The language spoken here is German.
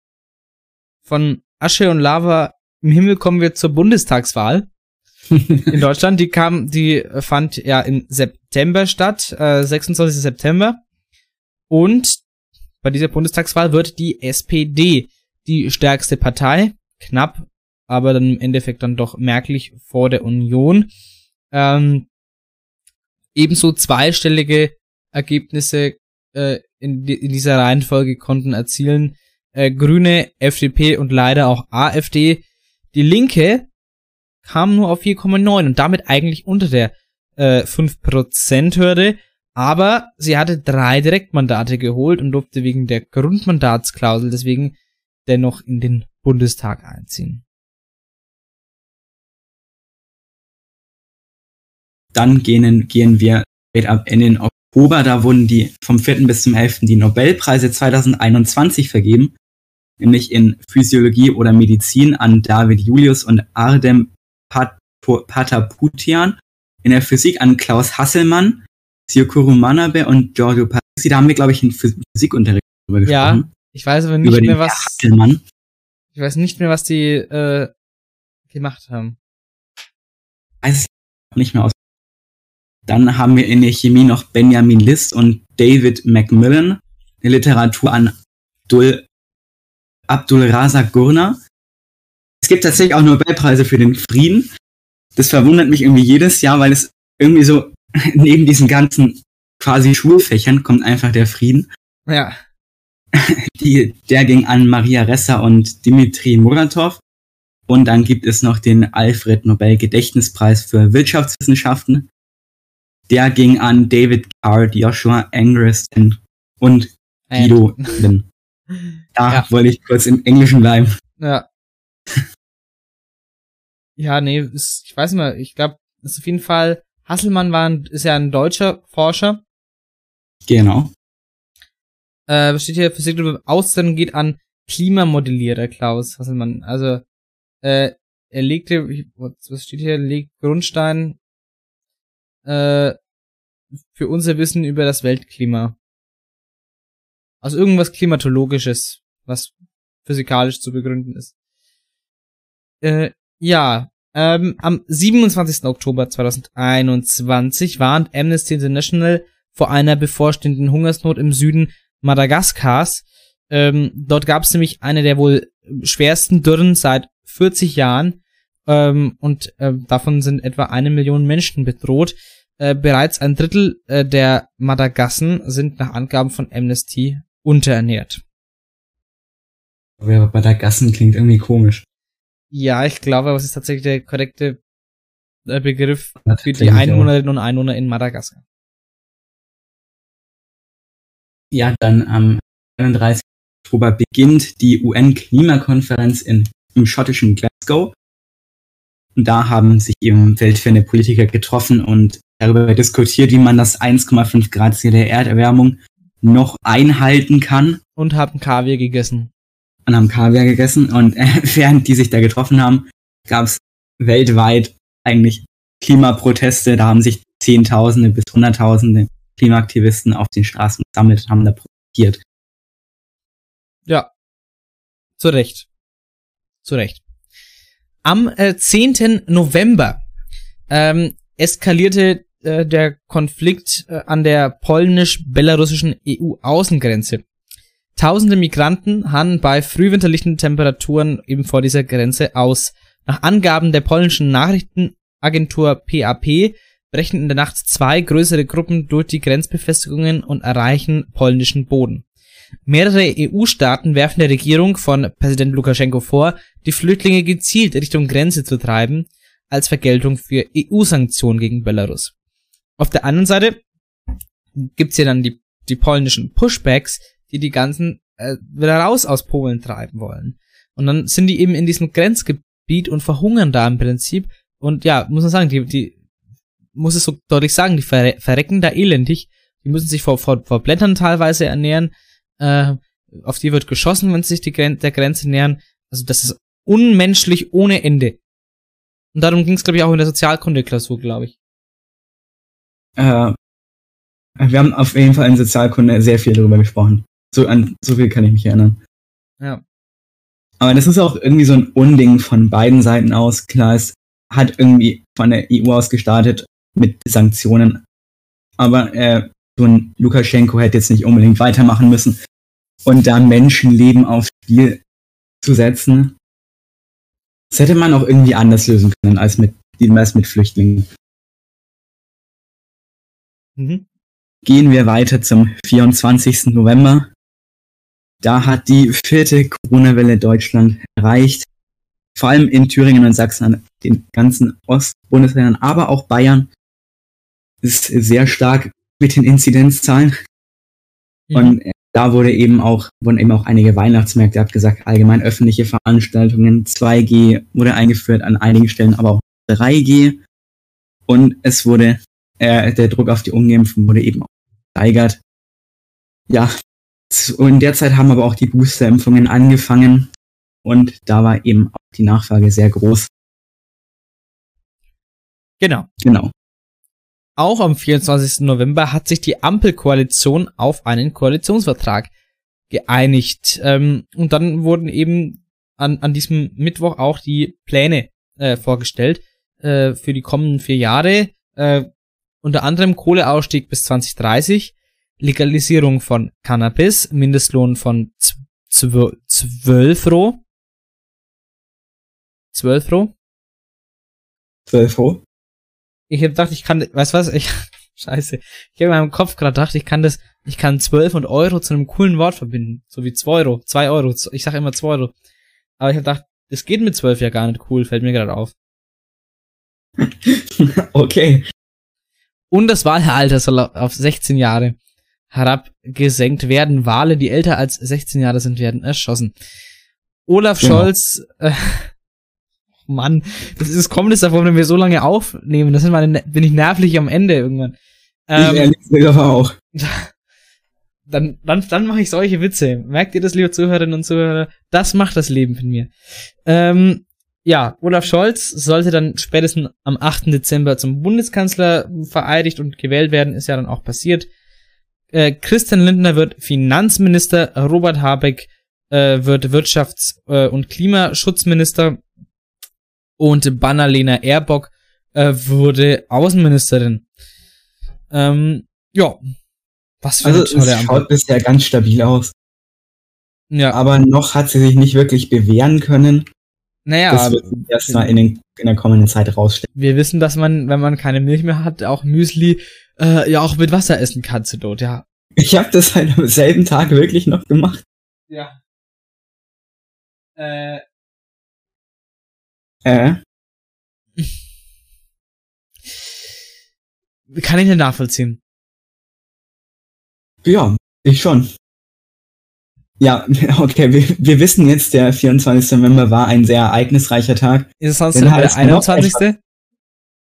Von Asche und Lava im Himmel kommen wir zur Bundestagswahl in Deutschland. Die kam, die fand ja im September statt, äh, 26. September. Und bei dieser Bundestagswahl wird die SPD die stärkste Partei, knapp aber dann im Endeffekt dann doch merklich vor der Union. Ähm, ebenso zweistellige Ergebnisse äh, in, die, in dieser Reihenfolge konnten erzielen äh, Grüne, FDP und leider auch AfD. Die Linke kam nur auf 4,9 und damit eigentlich unter der äh, 5%-Hürde, aber sie hatte drei Direktmandate geholt und durfte wegen der Grundmandatsklausel deswegen dennoch in den Bundestag einziehen. Dann gehen, gehen wir ab in den Oktober. Da wurden die vom 4. bis zum 11. die Nobelpreise 2021 vergeben, nämlich in Physiologie oder Medizin an David Julius und Ardem Pataputian, in der Physik an Klaus Hasselmann, Syokuro Manabe und Giorgio Parisi, da haben wir, glaube ich, in Physikunterricht drüber gesprochen. Ja, ich weiß aber nicht mehr, was. Hasselmann. Ich weiß nicht mehr, was die äh, gemacht haben. weiß es nicht mehr aus. Dann haben wir in der Chemie noch Benjamin List und David Macmillan. Eine Literatur an Abdul, Abdul Razak Gurna. Es gibt tatsächlich auch Nobelpreise für den Frieden. Das verwundert mich irgendwie jedes Jahr, weil es irgendwie so neben diesen ganzen quasi Schulfächern kommt einfach der Frieden. Ja. Die, der ging an Maria Ressa und Dimitri Muratov. Und dann gibt es noch den Alfred Nobel Gedächtnispreis für Wirtschaftswissenschaften. Der ging an David Card, Joshua Angrist und Guido Lin. Da Ja. wollte ich kurz im Englischen bleiben. Ja. Ja, nee, ist, ich weiß nicht mehr, ich glaube, ist auf jeden Fall, Hasselmann war ein, ist ja ein deutscher Forscher. Genau. Äh, was steht hier, Physik Auszeichnung geht an Klimamodellierer Klaus Hasselmann. Also, äh, er legte, was steht hier, legt Grundstein äh, für unser Wissen über das Weltklima. Also irgendwas klimatologisches, was physikalisch zu begründen ist. Äh, ja, ähm, am 27. Oktober 2021 warnt Amnesty International vor einer bevorstehenden Hungersnot im Süden Madagaskars. Ähm, dort gab es nämlich eine der wohl schwersten Dürren seit 40 Jahren ähm, und äh, davon sind etwa eine Million Menschen bedroht. Äh, bereits ein Drittel äh, der Madagassen sind nach Angaben von Amnesty unterernährt. Aber bei der Gassen klingt irgendwie komisch. Ja, ich glaube, was ist tatsächlich der korrekte äh, Begriff Das für die. Einwohnerinnen und Einwohner in Madagaskar. Ja, dann am 31. Oktober beginnt die UN-Klimakonferenz in, im schottischen Glasgow. Und da haben sich eben weltferne Politiker getroffen und darüber diskutiert, wie man das 1,5 Grad Ziel der Erderwärmung noch einhalten kann. Und haben Kaviar gegessen. Und haben Kaviar gegessen. Und äh, während die sich da getroffen haben, gab es weltweit eigentlich Klimaproteste. Da haben sich Zehntausende bis Hunderttausende Klimaaktivisten auf den Straßen gesammelt und haben da protestiert. Ja. Zu Recht. Zu Recht. Am äh, 10. November ähm, eskalierte äh, der Konflikt äh, an der polnisch-belarussischen EU-Außengrenze. Tausende Migranten haben bei frühwinterlichen Temperaturen eben vor dieser Grenze aus. Nach Angaben der polnischen Nachrichtenagentur PAP brechen in der Nacht zwei größere Gruppen durch die Grenzbefestigungen und erreichen polnischen Boden. Mehrere EU-Staaten werfen der Regierung von Präsident Lukaschenko vor, die Flüchtlinge gezielt Richtung Grenze zu treiben, als Vergeltung für EU-Sanktionen gegen Belarus. Auf der anderen Seite gibt's hier dann die, die polnischen Pushbacks, die die ganzen äh, wieder raus aus Polen treiben wollen. Und dann sind die eben in diesem Grenzgebiet und verhungern da im Prinzip. Und ja, muss man sagen, die, die muss es so deutlich sagen, die verre verrecken da elendig. Die müssen sich vor, vor, vor Blättern teilweise ernähren. Äh, auf die wird geschossen, wenn sie sich die Gren der Grenze nähern. Also das ist unmenschlich ohne Ende. Und darum ging es, glaube ich, auch in der Sozialkunde-Klausur, glaube ich. Äh, wir haben auf jeden Fall in Sozialkunde sehr viel darüber gesprochen. So an so viel kann ich mich erinnern. Ja. Aber das ist auch irgendwie so ein Unding von beiden Seiten aus. Klar, es hat irgendwie von der EU aus gestartet mit Sanktionen. Aber äh, ein Lukaschenko hätte jetzt nicht unbedingt weitermachen müssen. Und da Menschenleben aufs Spiel zu setzen, das hätte man auch irgendwie anders lösen können als mit, als mit Flüchtlingen. Mhm. Gehen wir weiter zum 24. November. Da hat die vierte Corona-Welle Deutschland erreicht. Vor allem in Thüringen und Sachsen, an den ganzen Ostbundesländern, aber auch Bayern ist sehr stark mit den Inzidenzzahlen. Mhm. Und äh, da wurde eben auch, wurden eben auch einige Weihnachtsmärkte abgesagt, allgemein öffentliche Veranstaltungen. 2G wurde eingeführt an einigen Stellen, aber auch 3G. Und es wurde, äh, der Druck auf die Ungeimpften wurde eben auch gesteigert. Ja, zu- in der Zeit haben aber auch die Boosterimpfungen angefangen. Und da war eben auch die Nachfrage sehr groß. Genau. Genau. Auch am 24. November hat sich die Ampelkoalition auf einen Koalitionsvertrag geeinigt. Ähm, und dann wurden eben an, an diesem Mittwoch auch die Pläne äh, vorgestellt äh, für die kommenden vier Jahre. Äh, unter anderem Kohleausstieg bis 2030, Legalisierung von Cannabis, Mindestlohn von 12 Ro. 12 Ro? 12 Ro? Ich hab gedacht, ich kann, weißt was, ich, scheiße, ich habe in meinem Kopf gerade gedacht, ich kann das, ich kann 12 und Euro zu einem coolen Wort verbinden, so wie 2 Euro, 2 Euro, ich sag immer 2 Euro. Aber ich hab gedacht, das geht mit 12 ja gar nicht cool, fällt mir gerade auf. okay. Und das Wahlalter soll auf 16 Jahre herabgesenkt werden. Wale, die älter als 16 Jahre sind, werden erschossen. Olaf genau. Scholz, äh, Mann, das ist kommt es davon, wenn wir so lange aufnehmen. Das sind meine, bin ich nervlich am Ende irgendwann. Ähm, ich ehrlich aber auch. Dann, dann, dann mache ich solche Witze. Merkt ihr das, liebe Zuhörerinnen und Zuhörer? Das macht das Leben mit mir. Ähm, ja, Olaf Scholz sollte dann spätestens am 8. Dezember zum Bundeskanzler vereidigt und gewählt werden, ist ja dann auch passiert. Äh, Christian Lindner wird Finanzminister, Robert Habeck äh, wird Wirtschafts- äh, und Klimaschutzminister und Bannalena Erbock äh, wurde Außenministerin. Ähm, ja, was für also, eine tolle es schaut bisher ganz stabil aus. Ja. Aber noch hat sie sich nicht wirklich bewähren können. Naja, das wird erst mal in, den, in der kommenden Zeit rausstellen. Wir wissen, dass man, wenn man keine Milch mehr hat, auch Müsli äh, ja auch mit Wasser essen kann zu Not, ja. Ich habe das halt am selben Tag wirklich noch gemacht. Ja. Äh. Äh. Kann ich nicht nachvollziehen. Ja, ich schon. Ja, okay, wir, wir wissen jetzt, der 24. November war ein sehr ereignisreicher Tag. Ist es sonst immer der 21.?